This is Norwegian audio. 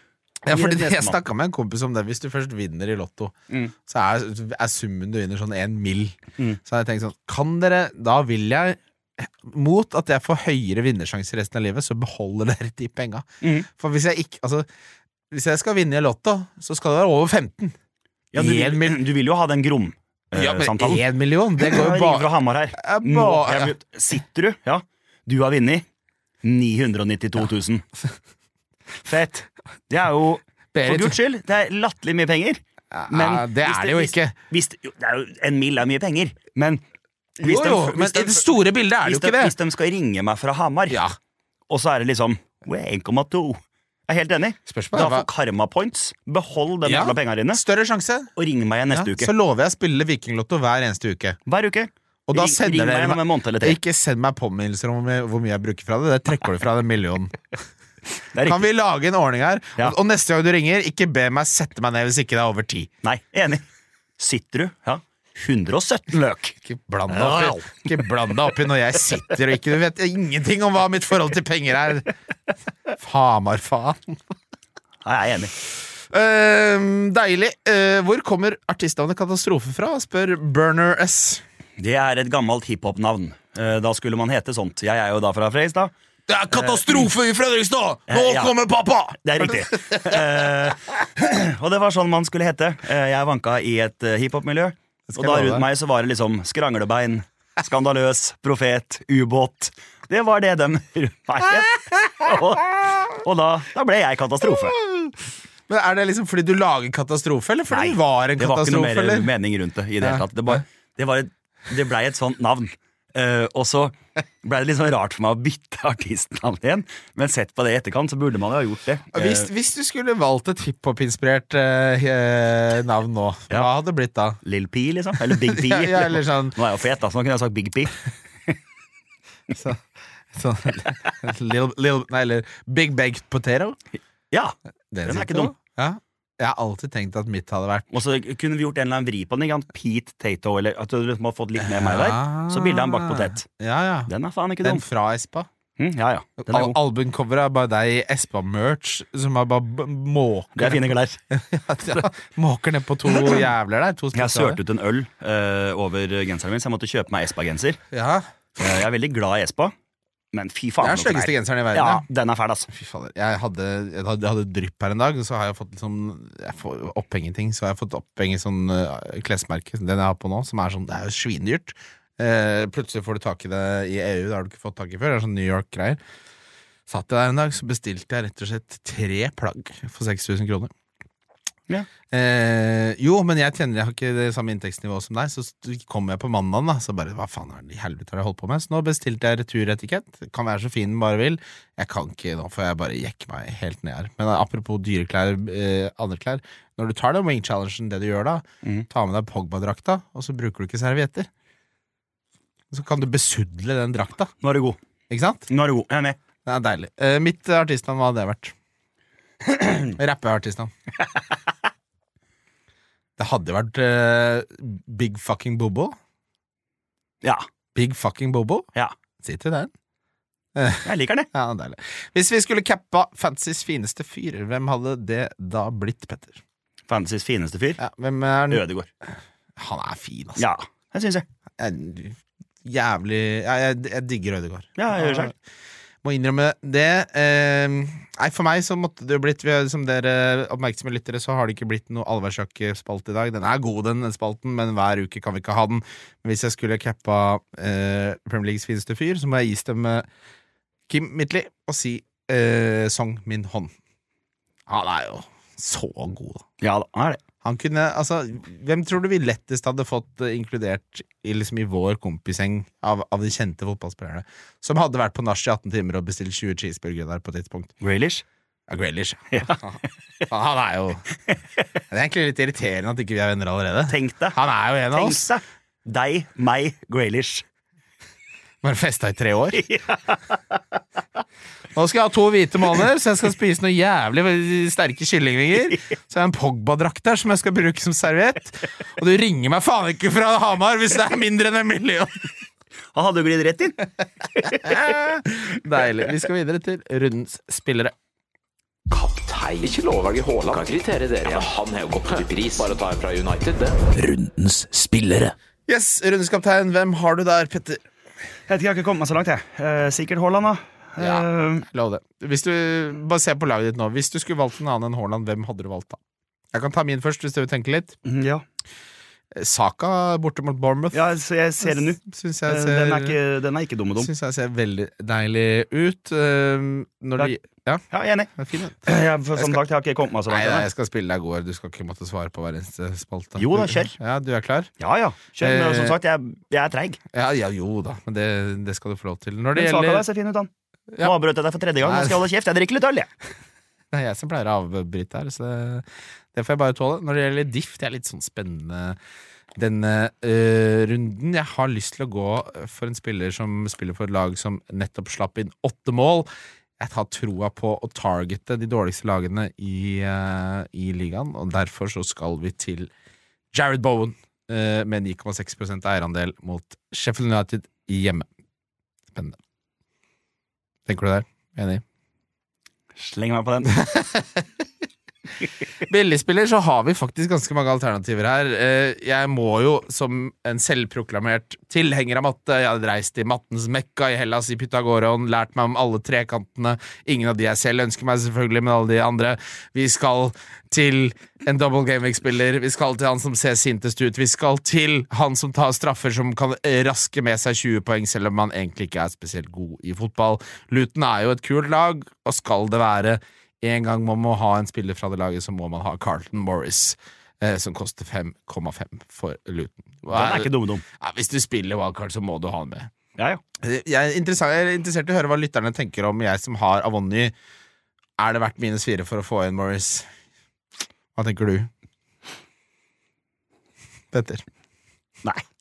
ja, fordi Gi det til Jeg nestemann. snakka med en kompis om det. Hvis du først vinner i Lotto, så er, er summen du vinner, sånn én mill. Mm. Så har jeg tenkt sånn Kan dere Da vil jeg, mot at jeg får høyere vinnersjanse resten av livet, så beholder dere de penga. Mm. For hvis jeg ikke Altså, hvis jeg skal vinne i Lotto, så skal det være over 15. Ja, du, En vil, du vil jo ha den eh, Ja, men Grom-samtalen. én million, det går Jeg jo ringer bare fra Hamar her. Ja, Nå, bare- Mm. jeg, vil- sitter du? Ja. Du har vunnet 992 000. Fett. Det er jo For Berit- guds skyld, det er latterlig mye penger. Ja, det hvis er det jo hvis- ikke. Hvis, jo, det er jo, en mil er mye penger, men hvis Jo, jo, de, men hvis de, i det store bildet er det hvis, jo de, ikke det. hvis de skal ringe meg fra Hamar, Ja, og så er det liksom «Oi, 1,2 Jeg er helt enig. spørsmålet Da er hva får Karma Points behold de Ja. jævla pengene dine, Større sjanse. og ring meg igjen Ja, neste uke. så lover jeg å spille Vikinglotto hver eneste uke. Hver uke. Og da ring, sender ring dere meg- meg igjen om en måned eller tre. Ikke send meg påminnelser om hvor mye- hvor mye jeg bruker fra det. Det trekker du fra den millionen. Det er Kan riktig. vi lage en ordning her? Ja. Og- Og neste gang du ringer, ikke be meg sette meg ned hvis ikke det er over ti. Nei, enig. Sitter du? Ja. 117 løk. Ikke bland deg opp i- ikke bland deg oppi når jeg sitter og ikke Du vet ingenting om hva mitt forhold til penger er. Hamar, faen. Nei, jeg er enig. Ehm, deilig. Eh, hvor kommer artistnavnet Katastrofe fra? spør Burner S. Det er et gammelt hiphop-navn. Eh, Da skulle man hete sånt. Jeg er jo da fra Freistad. Det er katastrofe i Fredrikstad! Nå ja. kommer pappa! Det er riktig. Eh, og det var sånn man skulle hete. Eh, jeg vanka i et eh, hiphop-miljø. Og jeg da love deg. rundt meg så var det liksom skranglebein, skandaløs, profet, ubåt. Det var det dem rundt meg het. Og, og da, da ble jeg katastrofe. Men Er det liksom fordi du lager katastrofe, eller fordi du var en det var ikke noe katastrofe? mer eller? mening rundt det i det Ja. hele tatt. Det, bare, det, var et, det ble et sånt navn. Eh, og så ble det litt sånn rart for meg å bytte artistnavn igjen, men sett på det i etterkant, så burde man jo ha gjort det. Eh, Hvis, hvis du skulle valgt et hiphop-inspirert eh, eh, navn nå, Ja. hva hadde det blitt da? Lil P, liksom. Eller Big P. Ja, ja, eller sånn. Nå er jeg jo fet, da, så nå kunne jeg sagt Big P. Så, sånn, little, little, nei, eller Big Baked Potato? Ja, Den er sitter ikke dum. også. Ja. Jeg har alltid tenkt at mitt hadde vært Og så kunne vi gjort en eller annen vri på den. Ikke sant? Pete Tato, eller at du liksom har fått litt med meg der. Så bildet av en bakt potet. Ja, ja. Den er faen ikke Den dum. fra Espa. Mm, ja, ja. Den er Al god. Albumcoveret er bare deg i Espa-merch som er bare b- Det er måker fine klær. ja, Måker nedpå to jævler der. To Jeg spesialer. sørte ut en øl eh, over genseren min, så jeg måtte kjøpe meg Espa-genser. Ja. Eh, jeg er veldig glad i Espa, men fy Det faen. er den den er- styggeste genseren i verden. Ja, ja. den er fæl, altså. Fy fader. Jeg hadde, jeg hadde, jeg hadde drypp her en dag, så har jeg fått litt sånn- Jeg får oppheng i ting. Så har jeg fått oppheng i sånn eh, klesmerke, den jeg har på nå, som er sånn Det er jo svindyrt. Eh, plutselig får du tak i det i EU, det har du ikke fått tak i før. Det er sånn New York-greier. Satt jeg der en dag, så bestilte jeg rett og slett tre plagg for 6000 kroner. Ja. Eh, jo, men jeg tjener Jeg har ikke det samme inntektsnivået som deg, så st- kom jeg på mandagen, da. Så bare hva faen er det i helvete har jeg holdt på med? Så nå bestilte jeg returetikett. Kan være så fin den bare vil. Jeg kan ikke nå, for jeg bare jekker meg helt ned her. Men apropos dyreklær, eh, andre klær. Når du tar den wing challengen, det du gjør da, ta med deg Pogba-drakta, og så bruker du ikke servietter. Så kan du besudle den drakta, Nå er du god. ikke sant? Nå er du god. Jeg er med. Det er deilig. Eh, mitt artistnavn, hva hadde det vært? Rappeartistnavn. Det hadde vært eh, Big Fucking Bobo. Ja, Big Fucking Bobo. Ja. Sitter jo der. jeg liker den. jeg. Ja, deilig. Hvis vi skulle cappa Fantasys fineste fyr, hvem hadde det da blitt, Petter? Fantasys fineste fyr. Ja, hvem er han? Ødegård. Han er fin, altså. Ja, det syns jeg. Jeg, jævlig ja, jeg, jeg digger Ødegaard. Ja, jeg gjør selv. Må innrømme det. Eh, nei, for meg så måtte det jo blitt vi har- Som dere oppmerksomme lyttere, så har det ikke blitt noe allværsjakkespalt i dag. Den er god, den spalten, men hver uke kan vi ikke ha den. Men hvis jeg skulle cappa eh, Premier Leagues fineste fyr, så må jeg istemme Kim Midtly og si eh, Song Min Hånd. Han er jo så god, da. Ja da, han er det. Han kunne, altså, hvem tror du vi lettest hadde fått eh, inkludert i, liksom, i vår kompisgjeng av, av de kjente fotballspillerne? Som hadde vært på nach i 18 timer og bestilt 20 cheeseburgere der på et tidspunkt. Graylish? Ja, Grealish. Han er jo Det er egentlig litt irriterende at ikke vi er venner allerede. Tenk deg. Han er jo en av Tenk oss. deg. Deg, meg, Graylish. Bare festa i tre år. Nå skal jeg ha to hvite måneder, så jeg skal spise noen jævlig sterke kyllingvinger. Så jeg har en Pogba-drakt der som jeg skal bruke som serviett. Og du ringer meg faen ikke fra Hamar hvis det er mindre enn en million! Han hadde jo glidd rett inn. Deilig. Vi skal videre til rundens spillere. Kaptein. Ikke lov å velge Haaland. Kan kritere dere. Ja, men han har jo gått opp i pris. Bare ta en fra United, det. Rundens spillere. Yes, rundens kaptein, hvem har du der, Petter? Jeg vet ikke, jeg har ikke kommet meg så langt, jeg. Eh, sikkert Haaland, da. Ja. Eh, Lov det. Hvis du, bare se på laget ditt nå. Hvis du skulle valgt en annen enn Haaland, hvem hadde du valgt da? Jeg kan ta min først, hvis du vil tenke litt. Eh, mm, ja. Saka borte mot Bournemouth. ja, så jeg ser det nå. Syns Eh, jeg ser, Den er ikke, den er ikke dumme dum. syns jeg ser veldig deilig ut. Um, Når de Ja, Ja, jeg er enig. den er fin, den. Jeg, for, som sagt, jeg har ikke kommet meg så Nei, langt. nei, ennå. jeg skal spille deg god her. Du skal ikke måtte svare på hver eneste spalte. Jo da, kjør. Ja, du er klar? Ja, ja. Kjør, men Eh, som sagt, jeg, jeg er treig. Ja, ja jo da, men det, det skal du få lov til. Når det Men saka der gjelder ser fin ut, han. Ja. Nå avbrøt jeg deg for tredje gang. Nå skal jeg holde kjeft. Jeg drikker litt øl, jeg. Det er jeg som pleier å avbryte her, så det, det får jeg bare tåle. Når det gjelder diff, det er litt sånn spennende denne eh, runden. Jeg har lyst til å gå for en spiller som spiller for et lag som nettopp slapp inn åtte mål. Jeg har troa på å targete de dårligste lagene i, eh, i ligaen, og derfor så skal vi til Jared Bowen eh, med 9,6 eierandel mot Sheffield United hjemme. Spennende. Tenker du der? Enig? Sleng meg på den. Billigspiller så har vi faktisk ganske mange alternativer her. Eh, Jeg må jo, som en selvproklamert tilhenger av matte, jeg hadde reist i mattens Mekka i Hellas, i Pythagoron, lært meg om alle trekantene. Ingen av de jeg selv ønsker meg, selvfølgelig, men alle de andre. Vi skal til en double gaming-spiller, vi skal til han som ser sintest ut, vi skal til han som tar straffer som kan eh, raske med seg 20 poeng, selv om man egentlig ikke er spesielt god i fotball. Luton er jo et kult lag, og skal det være en gang man må ha en spiller fra det laget, så må man ha Carlton Morris, eh, som koster 5,5 for Luton. Hva Den er ikke dumme dum. ja, hvis du spiller wildcard, så må du ha han med. Ja, ja. Eh, Jeg er, interessant- jeg er interessert i å høre hva lytterne tenker om jeg som har Avonny. Er det verdt minus fire for å få inn Morris? Hva tenker du? Petter? Nei.